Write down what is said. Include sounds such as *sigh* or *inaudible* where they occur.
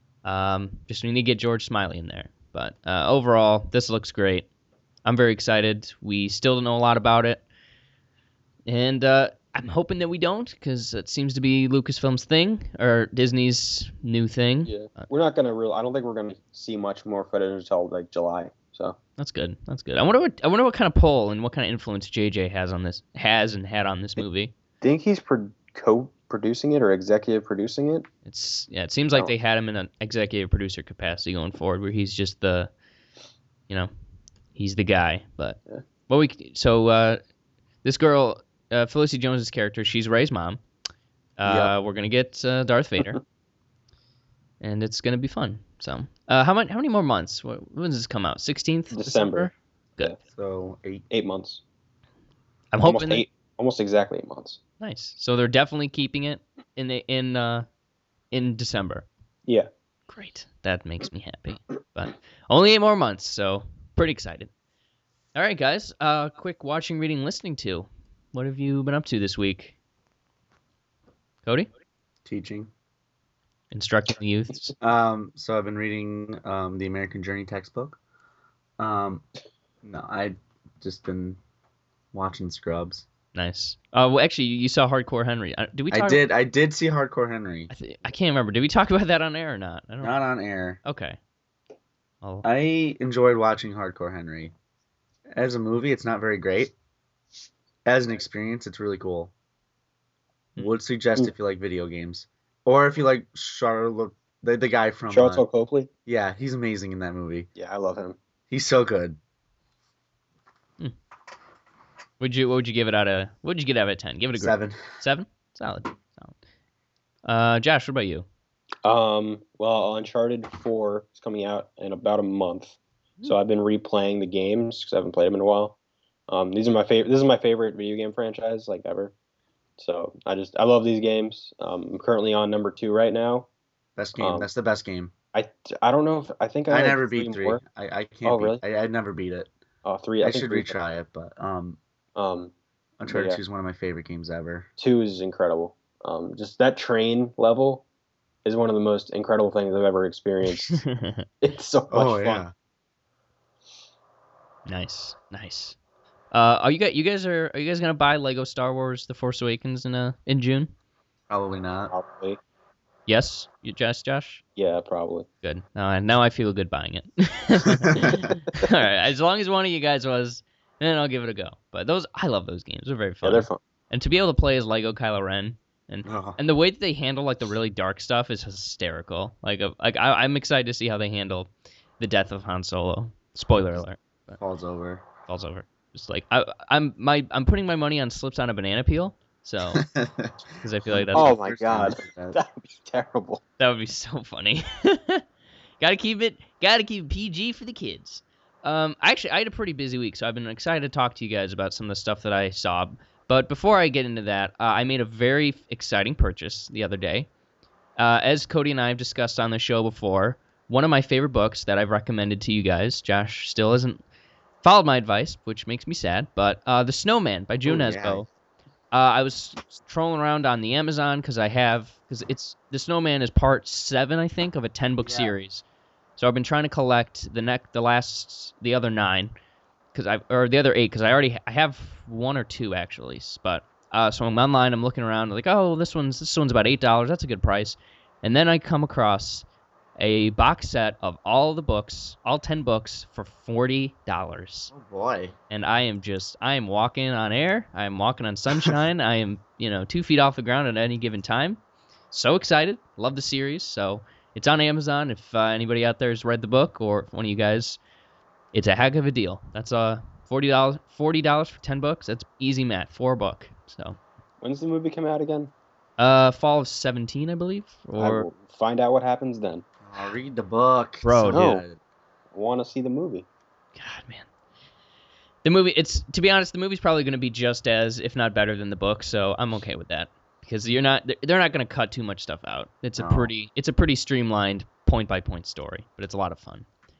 Um, just we need to get George Smiley in there. But uh, overall, this looks great. I'm very excited. We still don't know a lot about it, and uh, I'm hoping that we don't, because it seems to be Lucasfilm's thing or Disney's new thing. Yeah, we're not gonna real. I don't think we're gonna see much more footage until like July. So That's good. That's good. I wonder what I wonder what kind of pull and what kind of influence JJ has on this has and had on this movie. think he's pro- co-producing it or executive producing it. It's yeah. It seems like Oh. they had him in an executive producer capacity going forward, where he's just the, you know, he's the guy. But Yeah. well, we c- so uh, this girl, uh, Felicity Jones's character, she's Ray's mom. Uh, We're gonna get uh, Darth *laughs* Vader, and it's gonna be fun. So uh, how much? How many more months? Wh- When does this come out? Sixteenth December. So eight. Eight months. I'm almost hoping that- eight. Almost exactly eight months. Nice. So they're definitely keeping it in the in uh in December. Yeah. Great. That makes me happy. But only eight more months, so pretty excited. All right, guys. Uh, quick watching, reading, listening to. What have you been up to this week? Cody, Teaching. instructing the youths. Um, so I've been reading um, the American Journey textbook. Um, no, I just been watching Scrubs. Nice. Uh, well, actually, you you saw Hardcore Henry. Uh, Did we? Talk I did. I did see Hardcore Henry. I, th- I can't remember. Did we talk about that on air or not? I don't. Not on air. Okay. I'll, I enjoyed watching Hardcore Henry. As a movie, it's not very great. As an experience, it's really cool. Would suggest if you like video games, or if you like Charlotte, the, the guy from. Charles uh, Copley. yeah, he's amazing in that movie. Yeah, I love him. He's so good. would you? What would you give it out of? What would you get out of ten? Give it a grade. Seven. Seven? Solid. Solid. Uh, Josh, what about you? Um, well, Uncharted Four is coming out in about a month, so Hmm. I've been replaying the games because I haven't played them in a while. Um, these are my favorite. This is my favorite video game franchise like ever. So I just I love these games. Um, I'm currently on number two right now. Best game. Um, That's the best game. I I don't know if I think I, I have never beat three. more. I, I can't. Oh, beat, really? I, I never beat it. Uh, three. I, I, think should three- retry it, but um, Um, Uncharted yeah. Two is one of my favorite games ever. two is incredible. Um, just that train level is one of the most incredible things I've *laughs* ever experienced. *laughs* it's so much Oh fun. yeah. nice, nice. Uh, are you guys? You guys are? Are you guys gonna buy Lego Star Wars: The Force Awakens in uh in June? Probably *laughs* not. *laughs* Probably. Yes, you, Josh. Josh. Yeah, probably. Good. Uh, now I feel good buying it. *laughs* All right. As long as one of you guys was, then I'll give it a go. But those, I love those games. They're very Yeah, fun. they're fun. *laughs* And to be able to play as Lego Kylo Ren, and Oh, and the way that they handle like the really dark stuff is hysterical. Like, uh, like I, I'm excited to see how they handle the death of Han Solo. Spoiler alert. falls over. Falls over. Just like I, I'm my I'm putting my money on slips on a banana peel. So *laughs* because I feel like that's Oh my First time I God. did that. *laughs* That would be terrible. That would be so funny. *laughs* gotta keep it. Gotta keep PG for the kids. Um, actually, I had a pretty busy week, so I've been excited to talk to you guys about some of the stuff that I saw. But before I get into that, uh, I made a very exciting purchase the other day. Uh, as Cody and I have discussed on the show before, one of my favorite books that I've recommended to you guys, Josh still hasn't followed my advice, which makes me sad. But uh, The Snowman by June Oh, yeah. Nesbo. Uh, I was trolling around on the Amazon because I have because it's The Snowman is part seven, I think, of a ten book Yeah. series. So I've been trying to collect the neck, the last, the other nine, because I or the other eight because I already I have one or two actually. s- But uh, so I'm online, I'm looking around, like oh this one's this one's about eight dollars, that's a good price. And then I come across a box set of all the books, all ten books for forty dollars Oh boy. and I am just I am walking on air. I am walking on sunshine. I am you know two feet off the ground at any given time. So excited! Love the series. So it's on Amazon. If uh, anybody out there has read the book or if one of you guys, it's a heck of a deal. That's uh forty dollars forty dollars for ten books. That's easy math for a book. So When's the movie come out again? uh fall of seventeen I believe I or will find out what happens then. Oh, read the book, *laughs* Bro, It's dude. good. I want to see the movie. God, man. The movie, it's to be honest, the movie's probably going to be just as, if not better than the book, so I'm okay with that because you're not, they're- they're not going to cut too much stuff out. It's a No. pretty, it's a pretty streamlined point by point story, but it's a lot of fun.